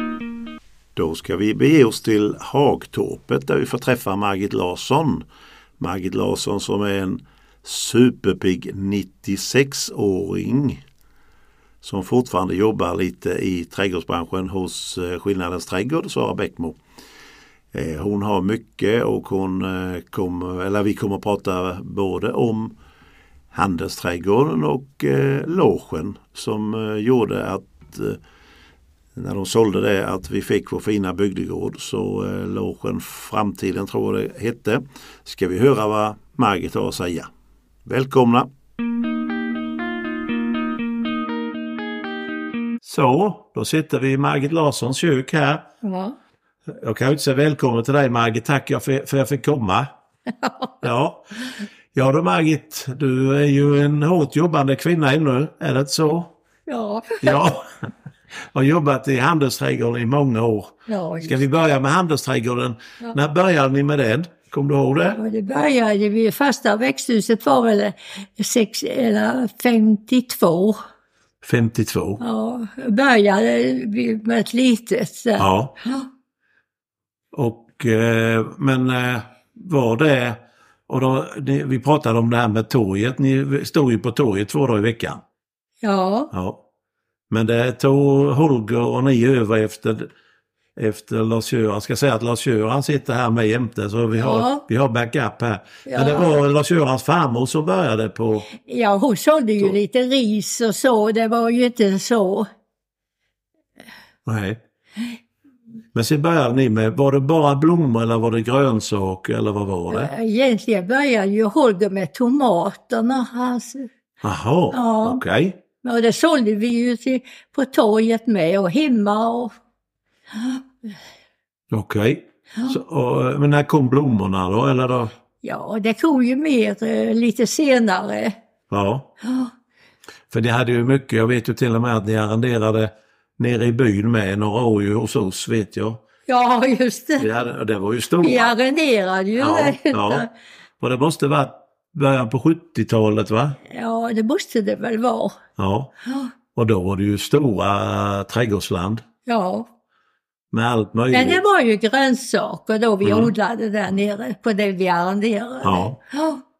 Då ska vi bege oss till Hagtorpet där vi får träffa Margit Larsson. Margit Larsson som är en superpigg 96-åring som fortfarande jobbar lite i trädgårdsbranschen hos eh, Skillnadens trädgård, Sara Bäckmo. Eh, Hon har mycket och hon eh, kommer, eller vi kommer att prata både om Handelsträdgården och eh, logen som eh, gjorde att eh, när de sålde det att vi fick vår fina bygdegård så eh, logen Framtiden tror jag det hette. Ska vi höra vad Margit har att säga. Välkomna! Så, då sitter vi i Margit Larssons kök här. Ja. Jag kan ju inte säga välkommen till dig Margit, tack jag för, för jag fick komma. Ja. ja du Margit, du är ju en hårt jobbande kvinna ännu, är det inte så? Ja. Ja. Har jobbat i handelsträdgården i många år. ja. Ska vi börja med handelsträdgården? När började ni med den? Kommer du ihåg det? Och det började vid första växthuset var väl sex, eller 52. 52. Ja, började vi med ett litet. så. Ja. Och, eh, men eh, var det... Och då, det, vi pratade om det här med torget. Ni stod ju på torget två dagar i veckan. Ja, Ja. Men det tog Holger och ni över efter, efter Lars-Göran. Jag ska säga att Lars-Göran sitter här med jämte så vi har, Ja. vi har backup här. Men det Ja. var Lars-Görans farmor som började på... ja hon sålde ju Så. lite ris och så, det var ju inte så. Nej. Men sen började ni med, var det bara blommor eller var det grönsaker eller vad var det? Egentligen började ju Holger med tomaterna. Alltså. Jaha, Ja. okej. Och det sålde vi ju till, på torget med och hemma. Och, Okej. Så, och, Men när kom blommorna då? Eller då? ja, det kom ju mer eh, lite senare. Ja. För ni hade ju mycket, jag vet ju till och med att ni arrenderade nere i byn med några år ju hos oss vet jag. Ja, just det. Vi hade, och det var ju stora. Vi arrenderade ju. ja, Ja, ja. Och det måste varit början på 70-talet va? det måste det väl vara. Ja. Och då var det ju stora trädgårdsland Ja. med allt möjligt. Men det var ju grönsaker då vi odlade där nere på det vi arrenderade. Mm. Ja. Ja,